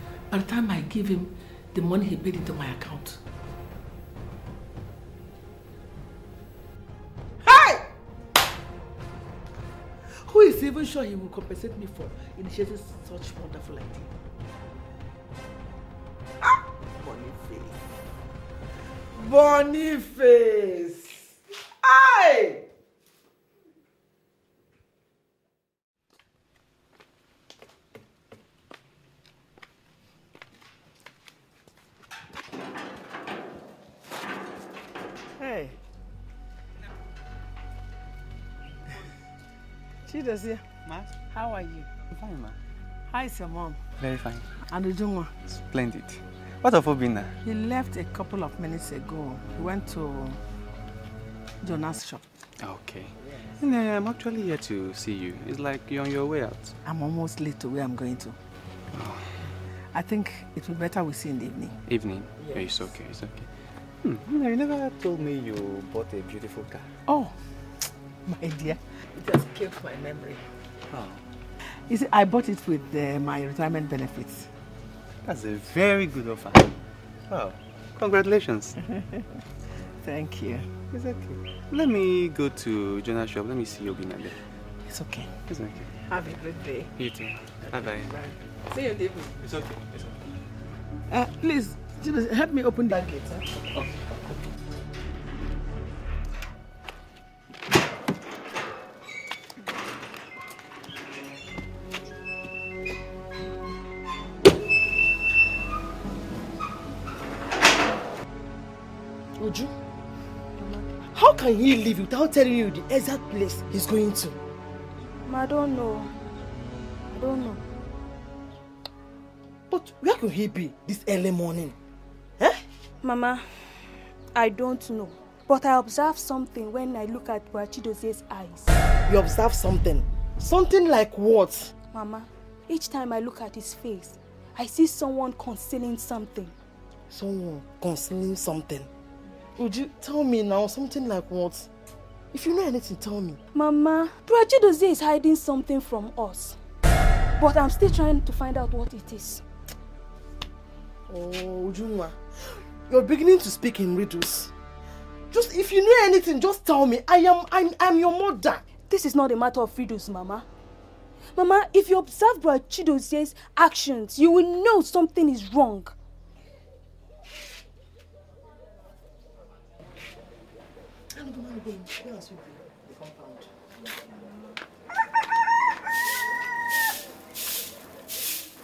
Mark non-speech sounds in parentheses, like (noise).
by the time I give him the money he paid into my account. Even sure he will compensate me for initiating such wonderful idea? Ah! Boniface. Boniface! Hey! Chidozie, Ma? how are you? I'm fine, ma. How is your mom? Very fine. And the Ujunwa? Splendid. What of Obinna? He left a couple of minutes ago. He went to Jonas' shop. Okay. And, uh, I'm actually here to see you. It's like you're on your way out. I'm almost late to where I'm going to. I think it will be better we see in the evening. Evening? Yeah, it's okay, it's okay. Hmm. You never told me you bought a beautiful car. Oh, (tsk) my dear, it has killed my memory. Oh. You see, I bought it with uh, my retirement benefits. That's a very good offer. Wow. Congratulations. (laughs) Thank you. It's okay. Let me go to Jonah's shop. Let me see Obinna there. It's okay. It's okay. Have a great day. You too. Bye bye. See you in the evening. It's okay. It's okay. Uh, please, help me open that gate. Huh? Uju, can he leave without telling you the exact place he's going to? I don't know. I don't know. But where could he be this early morning? Eh? Mama, I don't know. But I observe something when I look at Brachidozie's eyes. You observe something. Something like what? Mama, each time I look at his face, I see someone concealing something. Someone concealing something. Would you tell me now something like what? If you know anything, tell me. Mama, Brachidozie is hiding something from us. But I'm still trying to find out what it is. Oh, Ujunwa, you're beginning to speak in riddles. Just if you know anything, just tell me. I am I'm I'm your mother. This is not a matter of riddles, Mama. Mama, if you observe Brachidozie's actions, you will know something is wrong.